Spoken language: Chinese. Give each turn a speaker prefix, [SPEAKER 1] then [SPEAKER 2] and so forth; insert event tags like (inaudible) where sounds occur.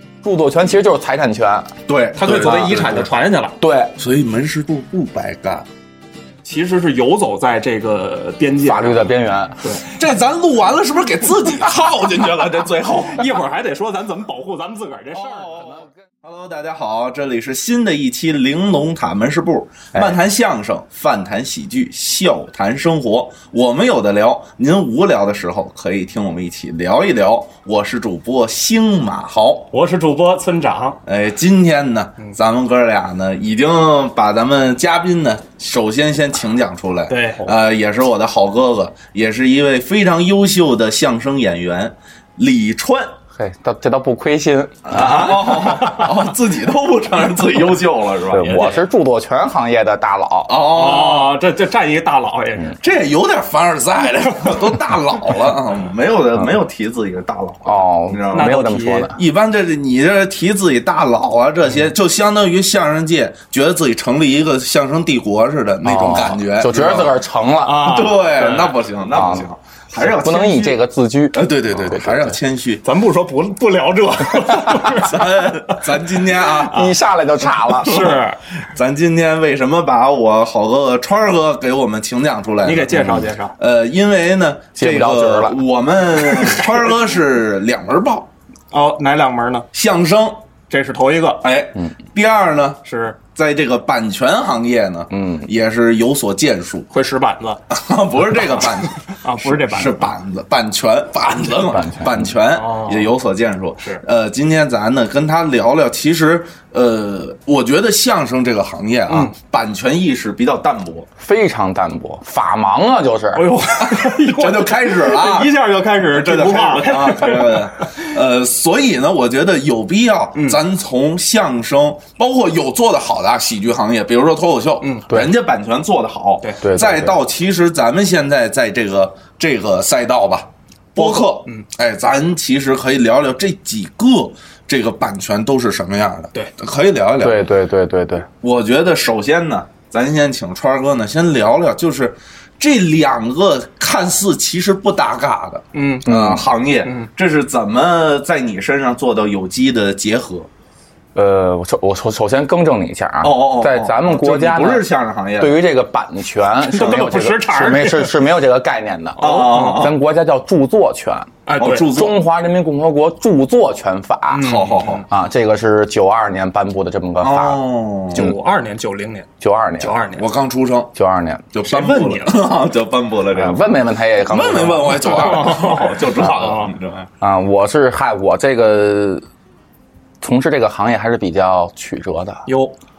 [SPEAKER 1] 著作权其实就是财产权，
[SPEAKER 2] 对，
[SPEAKER 3] 他可以
[SPEAKER 2] 对
[SPEAKER 3] 作为遗产就传下去了。
[SPEAKER 1] 对，
[SPEAKER 2] 所以门市部不白干。
[SPEAKER 3] 其实是游走在这个边界，
[SPEAKER 1] 法律的边缘。
[SPEAKER 2] 这咱录完了，是不是给自己套进去了？ (laughs) 这最后。
[SPEAKER 3] (laughs) 一会儿还得说咱怎么保护咱们自个儿这事儿。
[SPEAKER 2] Hello，大家好，这里是新的一期玲珑塔门市部，漫谈相声，饭谈喜剧，笑谈生活，我们有的聊。您无聊的时候可以听我们一起聊一聊。我是主播星马豪，
[SPEAKER 3] 我是主播村长，
[SPEAKER 2] 哎，今天呢，咱们哥俩呢已经把咱们嘉宾呢，首先先请讲出来。
[SPEAKER 3] 对
[SPEAKER 2] 呃，也是我的好哥哥，也是一位非常优秀的相声演员李川
[SPEAKER 1] 嘿，倒这倒不亏心，
[SPEAKER 2] 啊、哦哦，自己都不承认自己优秀了是吧？
[SPEAKER 1] 对，我是著作权行业的大佬。
[SPEAKER 2] 哦，
[SPEAKER 3] 哦，这这站一个大佬也是，
[SPEAKER 2] 这也有点凡尔赛了，都大佬了啊，没有的，没有提自己是大佬。
[SPEAKER 1] 哦
[SPEAKER 2] 你知道，
[SPEAKER 3] 吗
[SPEAKER 1] 没有这么说的。
[SPEAKER 2] 一般这是你这提自己大佬啊，这
[SPEAKER 1] 嗯
[SPEAKER 2] 些就相当于相声界觉得自己成立一个相声帝国似的那种感觉，
[SPEAKER 1] 哦就觉得
[SPEAKER 2] 知道
[SPEAKER 1] 自
[SPEAKER 2] 吗
[SPEAKER 1] 个儿成了啊，
[SPEAKER 3] 啊，
[SPEAKER 2] 嗯对，那不行，那不行，还是要
[SPEAKER 1] 不能以这
[SPEAKER 2] 个。
[SPEAKER 1] 个自居。
[SPEAKER 2] 哎，对对对对，
[SPEAKER 1] 啊
[SPEAKER 2] 还是要谦虚。
[SPEAKER 3] 咱不说不不聊这，
[SPEAKER 2] 咱咱今天啊，
[SPEAKER 1] 一上来就
[SPEAKER 2] (laughs)
[SPEAKER 1] 差了，
[SPEAKER 3] 是
[SPEAKER 2] 咱今天为什么把我好哥哥川儿哥给我们请讲出
[SPEAKER 3] (laughs)
[SPEAKER 2] 来？
[SPEAKER 3] 你给介绍介绍。
[SPEAKER 2] 呃，因为呢，
[SPEAKER 1] 借
[SPEAKER 2] 这
[SPEAKER 1] 不着角儿
[SPEAKER 2] 个
[SPEAKER 1] 了
[SPEAKER 2] 我们川儿哥是两门儿报，
[SPEAKER 3] 哦，哪两门呢？
[SPEAKER 2] 相声，
[SPEAKER 3] 这是头一个，
[SPEAKER 2] 哎，
[SPEAKER 1] 嗯
[SPEAKER 2] 第二呢，
[SPEAKER 3] 是
[SPEAKER 2] 在这个版权行业呢，嗯，也是有所建树， (laughs)
[SPEAKER 3] 会使板子
[SPEAKER 2] 不是这
[SPEAKER 3] (laughs)
[SPEAKER 2] 个版权。
[SPEAKER 3] 啊，不是这板
[SPEAKER 2] 是
[SPEAKER 3] 子，
[SPEAKER 2] 板子，版权，板子嘛，
[SPEAKER 1] 版权
[SPEAKER 2] 版权
[SPEAKER 3] 哦
[SPEAKER 2] 也有所建树。
[SPEAKER 3] 是
[SPEAKER 2] 呃，今天咱呢跟他聊聊，其实呃，我觉得相声这个行业
[SPEAKER 3] 嗯
[SPEAKER 2] 啊，版权意识比较淡薄，
[SPEAKER 1] 非常淡薄，法盲啊，就是
[SPEAKER 3] 哎
[SPEAKER 2] (laughs)
[SPEAKER 3] 呦，
[SPEAKER 2] 这就开始了
[SPEAKER 3] (laughs) 。
[SPEAKER 2] 啊
[SPEAKER 3] 一下就开始
[SPEAKER 2] 这
[SPEAKER 3] 这
[SPEAKER 2] 就
[SPEAKER 3] 不
[SPEAKER 2] 开
[SPEAKER 3] 怕
[SPEAKER 2] 始了
[SPEAKER 3] 了。
[SPEAKER 2] 啊，对对对，呃，所以呢，我觉得有必要，咱从相声，包括有做的好的啊喜剧行业，比如说脱口秀，嗯，
[SPEAKER 1] 对
[SPEAKER 2] 人家版权做得好，
[SPEAKER 3] 对
[SPEAKER 1] 对对
[SPEAKER 2] 再到其实咱们现在在这个这个赛道吧，播客，嗯，哎，咱其实可以聊聊这几个这个版权都是什么样的，
[SPEAKER 3] 对，
[SPEAKER 2] 可以聊一聊。
[SPEAKER 1] 对对对对对，
[SPEAKER 2] 我觉得首先呢，咱先请川儿哥呢先聊聊，就是这两个看似其实不搭嘎的，
[SPEAKER 3] 嗯
[SPEAKER 2] 啊、行业，这是怎么在你身上做到有机的结合？
[SPEAKER 1] 呃，我首我首首先更正你一下啊，
[SPEAKER 2] 哦哦哦，
[SPEAKER 1] 在咱们国家
[SPEAKER 2] 就
[SPEAKER 1] 呢
[SPEAKER 2] 你不是相声行业，
[SPEAKER 1] 对于这个版权是没有
[SPEAKER 2] (laughs)
[SPEAKER 1] 这
[SPEAKER 3] 这根本不识
[SPEAKER 1] 个
[SPEAKER 3] 茬儿
[SPEAKER 1] 是没是是没有这个概念的。嗯
[SPEAKER 2] 哦哦哦
[SPEAKER 1] 咱国家叫著作权，
[SPEAKER 3] 哎，
[SPEAKER 2] 哦，
[SPEAKER 3] 对，
[SPEAKER 2] 著作，
[SPEAKER 1] 中华人民共和国著作权法。
[SPEAKER 2] 嗯好好好，
[SPEAKER 1] 啊，这个是九二年颁布的这么个法，
[SPEAKER 2] 哦，
[SPEAKER 3] 九二年、九零年、
[SPEAKER 1] 九二年，
[SPEAKER 3] 九二年，
[SPEAKER 2] 我刚出生
[SPEAKER 1] 九二年。
[SPEAKER 2] 就颁布
[SPEAKER 3] 谁
[SPEAKER 2] 了， (laughs) 就颁布了这
[SPEAKER 1] 呃
[SPEAKER 2] 个，
[SPEAKER 1] 问没问他也刚
[SPEAKER 2] 啊问没问我也九二，就知道
[SPEAKER 3] 哦
[SPEAKER 2] 了，你知道吗？
[SPEAKER 1] 啊？我是嗨，我这个从事这个行业还是比较曲折的
[SPEAKER 3] 哟，